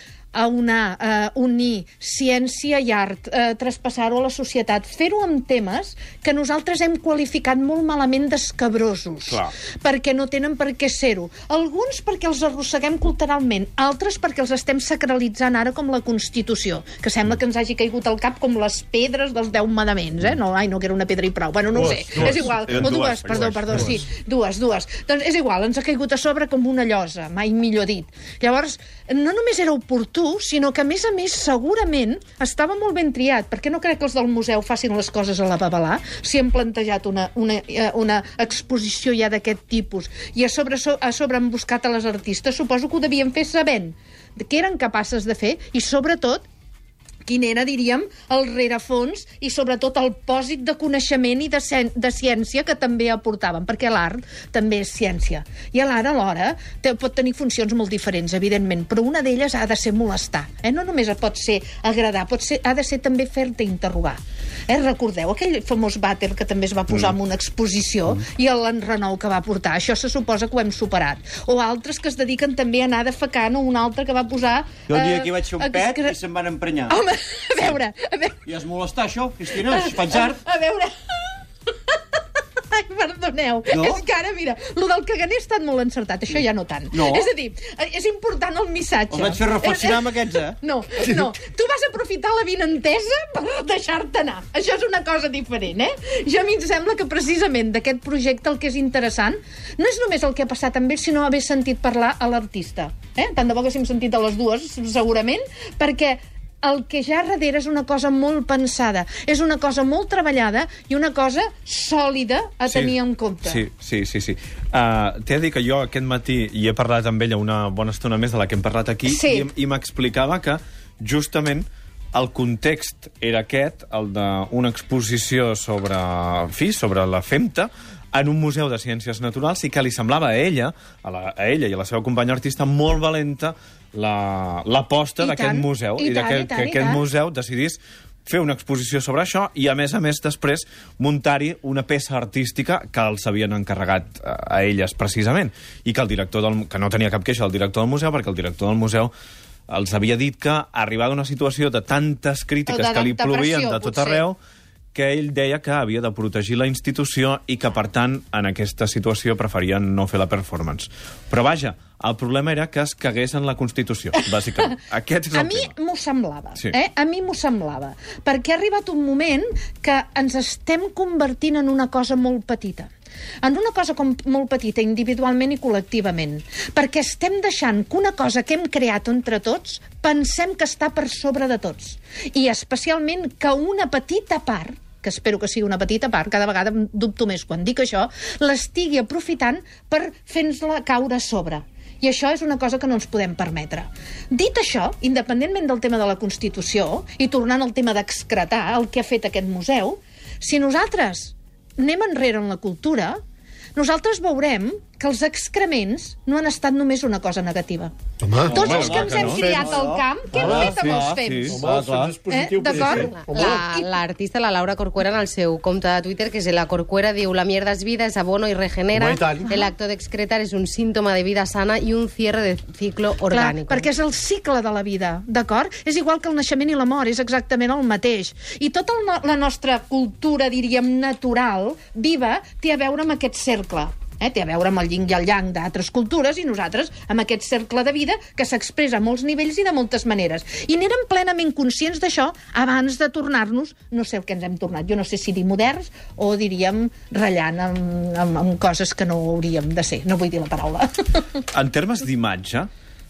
a unar, eh, unir ciència i art, eh, traspassar-ho a la societat, fer-ho amb temes que nosaltres hem qualificat molt malament d'escabrosos, Clar. perquè no tenen per què ser-ho. Alguns perquè els arrosseguem culturalment, altres perquè els estem sacralitzant ara com la Constitució, que sembla que ens hagi caigut al cap com les pedres dels deu manaments, eh? No, ai, no, que era una pedra i prou. Bueno, no ho Dues, sé, dues. és igual. Eren o dues, dues, perdó, dues, perdó, dues. sí, dues, dues. Doncs és igual, ens ha caigut a sobre com una llosa, mai millor dit. Llavors, no només era oportú, sinó que, a més a més, segurament estava molt ben triat, perquè no crec que els del museu facin les coses a la babalà, si hem plantejat una, una, eh, una exposició ja d'aquest tipus, i a sobre, so- a sobre han buscat a les artistes, suposo que ho devien fer sabent què eren capaces de fer, i sobretot quin era, diríem, el rerefons i sobretot el pòsit de coneixement i de, de ciència que també aportaven, perquè l'art també és ciència. I l'art alhora té, pot tenir funcions molt diferents, evidentment, però una d'elles ha de ser molestar. Eh? No només pot ser agradar, pot ser, ha de ser també fer-te interrogar. Eh? Recordeu aquell famós vàter que també es va posar mm. en una exposició mm. i l'enrenou que va portar. Això se suposa que ho hem superat. O altres que es dediquen també a anar defecant, o un altre que va posar... Jo el dia eh, que vaig fer un pet excre- i se'm van emprenyar. Home, a veure, a veure... I es molestar, això, Cristina, és faig art. A veure... Perdoneu. No? És que ara, mira, lo del caganer ha estat molt encertat, això ja no tant. No? És a dir, eh, és important el missatge. Els vaig fer reflexionar amb aquests, eh? No, no. Tu vas aprofitar la vinentesa per deixar-te anar. Això és una cosa diferent, eh? Jo a mi em sembla que precisament d'aquest projecte el que és interessant no és només el que ha passat amb ell, sinó haver sentit parlar a l'artista. Eh? Tant de bo que haguéssim sentit a les dues, segurament, perquè el que ja darrere és una cosa molt pensada, és una cosa molt treballada i una cosa sòlida a tenir en compte. Sí, sí, sí. sí. Uh, T'he de dir que jo aquest matí hi he parlat amb ella una bona estona més de la que hem parlat aquí Sí. i, i m'explicava que justament el context era aquest, el d'una exposició sobre, en fi, sobre la femta, en un museu de ciències naturals i que li semblava a ella, a, la, a ella i a la seva companya artista, molt valenta l'aposta I d'aquest museu i i, tant, d'aquest- i tant, que i aquest tant. museu decidís fer una exposició sobre això i, a més a més, després muntar-hi una peça artística que els havien encarregat eh, a elles, precisament, i que el director del, que no tenia cap queixa del director del museu, perquè el director del museu els havia dit que, arribada a una situació de tantes crítiques de que li plovien de tot potser. arreu, que ell deia que havia de protegir la institució i que, per tant, en aquesta situació preferien no fer la performance. Però vaja, el problema era que es cagués en la Constitució, bàsicament. Aquest és el A mi m'ho semblava, Sí. eh? A mi m'ho semblava. Perquè ha arribat un moment que ens estem convertint en una cosa molt petita en una cosa com molt petita, individualment i col·lectivament. Perquè estem deixant que una cosa que hem creat entre tots pensem que està per sobre de tots. I especialment que una petita part que espero que sigui una petita part, cada vegada em dubto més quan dic això, l'estigui aprofitant per fer-nos-la caure a sobre. I això és una cosa que no ens podem permetre. Dit això, independentment del tema de la Constitució, i tornant al tema d'excretar el que ha fet aquest museu, si nosaltres anem enrere en la cultura, nosaltres veurem que els excrements no han estat només una cosa negativa. Home, Tots home, els que ens que hem no. criat al camp, què hem Home, fet amb els sí. fems? home, el clar. fet és positiu, Eh, d'acord? positiu. Home, La- L'artista, la, Laura Corcuera, en el seu compte de Twitter, que és la Corcuera, diu la mierda es vida, es abono y regenera. Home, i. El acto de excretar es un síntoma de vida sana y un cierre de ciclo Clar, orgánico. perquè és el cicle de la vida, d'acord? És igual que el naixement i la mort, és exactament el mateix. I tota la nostra cultura, diríem, natural, viva, té a veure amb aquest cercle. Eh? Té a veure amb el yin i el yang d'altres cultures i nosaltres amb aquest cercle de vida que s'expressa a molts nivells i de moltes maneres. I n'érem plenament conscients d'això abans de tornar-nos, no sé el que ens hem tornat, jo no sé si dir moderns o diríem ratllant amb, amb, amb coses que no hauríem de ser. No vull dir la paraula. En termes d'imatge,